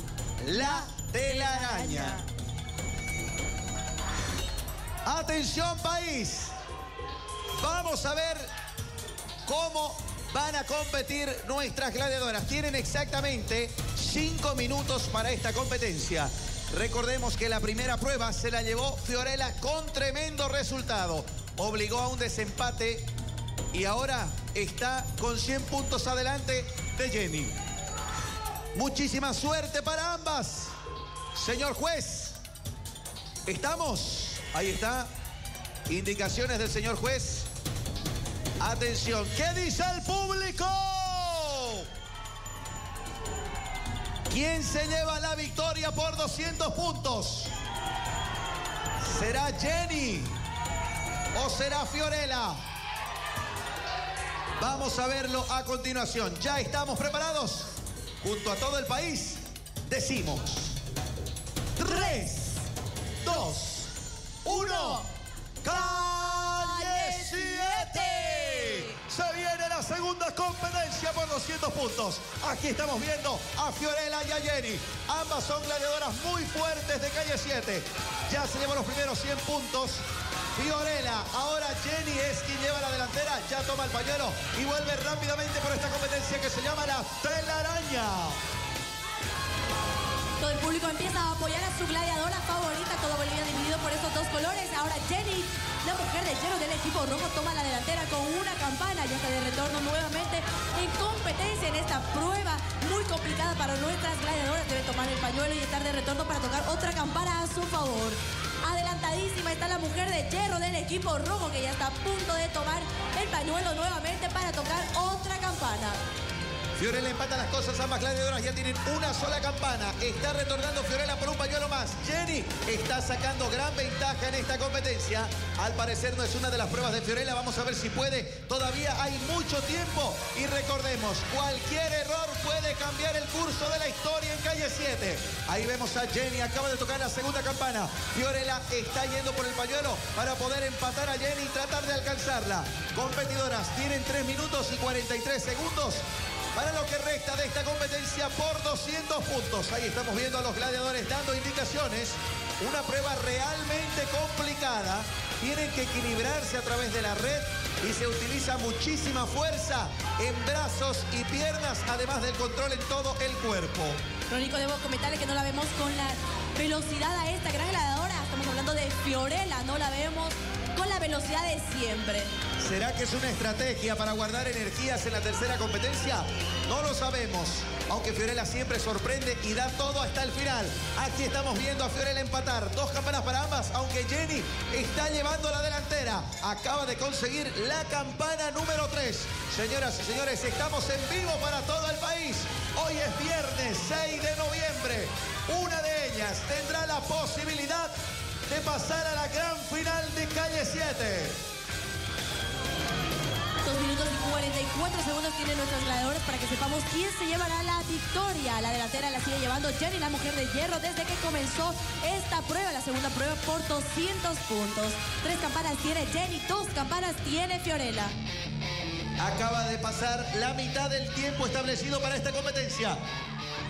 la telaraña. Atención país. Vamos a ver cómo van a competir nuestras gladiadoras. Tienen exactamente cinco minutos para esta competencia. Recordemos que la primera prueba se la llevó Fiorella con tremendo resultado. Obligó a un desempate y ahora está con 100 puntos adelante de Jenny. Muchísima suerte para ambas. Señor juez, ¿estamos? Ahí está. Indicaciones del señor juez. Atención, ¿qué dice el público? ¿Quién se lleva la victoria por 200 puntos? ¿Será Jenny o será Fiorella? Vamos a verlo a continuación. ¿Ya estamos preparados? Junto a todo el país, decimos 3, 2, 1, calle 7. Se viene la segunda competencia por 200 puntos. Aquí estamos viendo a Fiorella y a Jenny. Ambas son gladiadoras muy fuertes de calle 7. Ya se llevan los primeros 100 puntos. Fiorella, ahora Jenny es quien lleva la delantera, ya toma el pañuelo y vuelve rápidamente por esta competencia que se llama la telaraña. Todo el público empieza a apoyar a su gladiadora favorita, todo Bolivia dividido por estos dos colores. Ahora Jenny, la mujer de hierro del equipo rojo, toma la delantera con una campana. Ya está de retorno nuevamente en competencia en esta prueba muy complicada para nuestras gladiadoras. Deben tomar el pañuelo y estar de retorno para tocar otra campana a su favor. Está la mujer de hierro del equipo rojo que ya está a punto de tomar el pañuelo nuevamente para tocar otra campana. Fiorella empata las cosas, ambas gladiadoras ya tienen una sola campana. Está retornando Fiorella por un pañuelo más. Jenny está sacando gran ventaja en esta competencia. Al parecer no es una de las pruebas de Fiorella. Vamos a ver si puede. Todavía hay mucho tiempo. Y recordemos, cualquier error puede cambiar el curso de la historia en calle 7. Ahí vemos a Jenny, acaba de tocar la segunda campana. Fiorella está yendo por el pañuelo para poder empatar a Jenny y tratar de alcanzarla. Competidoras tienen 3 minutos y 43 segundos para lo que resta de esta competencia por 200 puntos. Ahí estamos viendo a los gladiadores dando indicaciones. Una prueba realmente complicada. Tienen que equilibrarse a través de la red y se utiliza muchísima fuerza en brazos y piernas, además del control en todo el cuerpo. Crónico, debo comentarle que no la vemos con la velocidad a esta gran gladiadora. Estamos hablando de Fiorella, no la vemos con la velocidad de siempre. ¿Será que es una estrategia para guardar energías en la tercera competencia? No lo sabemos. Aunque Fiorella siempre sorprende y da todo hasta el final. Aquí estamos viendo a Fiorella empatar. Dos campanas para ambas, aunque Jenny está llevando la delantera. Acaba de conseguir la campana número 3. Señoras y señores, estamos en vivo para todo el país. Hoy es viernes 6 de noviembre. Una de ellas tendrá la posibilidad de pasar a la gran final de calle 7. Dos minutos y 44 segundos tienen nuestros gladiadores para que sepamos quién se llevará la victoria. La delantera la sigue llevando Jenny, la mujer de hierro, desde que comenzó esta prueba, la segunda prueba por 200 puntos. Tres campanas tiene Jenny, dos campanas tiene Fiorella. Acaba de pasar la mitad del tiempo establecido para esta competencia.